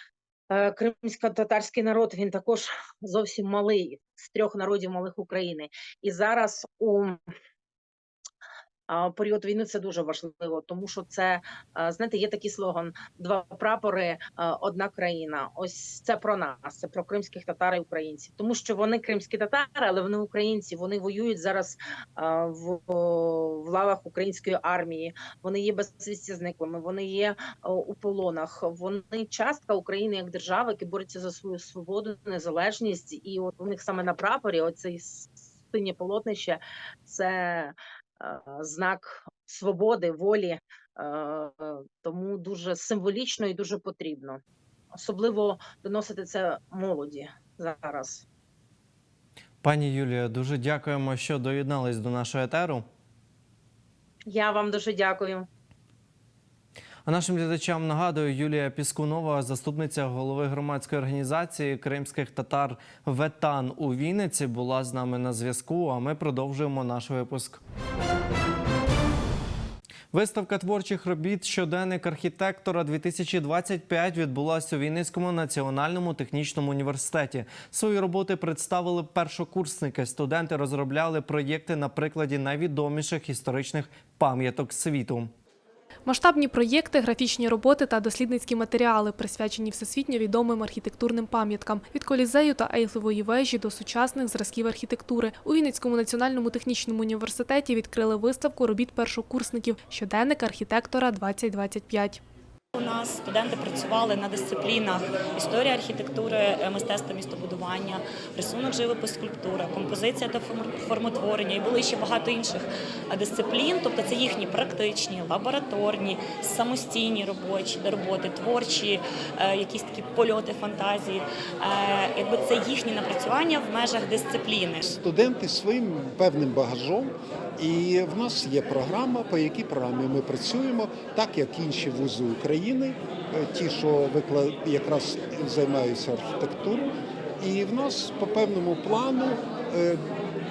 Кримсько-татарський народ він також зовсім малий з трьох народів малих України. І зараз у період війни це дуже важливо, тому що це а, знаєте, є такий слоган: два прапори, одна країна. Ось це про нас, це про кримських татар і українців, тому що вони кримські татари, але вони українці. Вони воюють зараз в, в лавах української армії. Вони є безвісті зниклими. Вони є у полонах. Вони частка України як держави, які борються за свою свободу, незалежність. І от у них саме на прапорі, оцей синє полотнище, це е, знак свободи, волі, тому дуже символічно і дуже потрібно. Особливо доносити це молоді зараз. Пані Юлія, дуже дякуємо, що доєднались до нашого етеру. Я вам дуже дякую. А нашим глядачам нагадую, Юлія Піскунова, заступниця голови громадської організації кримських татар Ветан у Вінниці, була з нами на зв'язку. А ми продовжуємо наш випуск. Виставка творчих робіт щоденник архітектора 2025 відбулася у Вінницькому національному технічному університеті. Свої роботи представили першокурсники. Студенти розробляли проєкти на прикладі найвідоміших історичних пам'яток світу. Масштабні проєкти, графічні роботи та дослідницькі матеріали, присвячені всесвітньо відомим архітектурним пам'яткам від колізею та Ейфлевої вежі до сучасних зразків архітектури. У Вінницькому національному технічному університеті відкрили виставку робіт першокурсників щоденник архітектора 2025. У нас студенти працювали на дисциплінах історія архітектури, е, мистецтво містобудування, рисунок, живопис, скульптура, композиція та форм- формотворення. І були ще багато інших е, дисциплін. Тобто це їхні практичні, лабораторні, самостійні робочі роботи, творчі, е, якісь такі польоти фантазії. Якби це їхні напрацювання в межах дисципліни. студенти своїм певним багажом, і в нас є програма, по якій програмі ми працюємо, так як інші вузи України, е, ті, що викла- якраз займаються архітектурою. І в нас по певному плану е,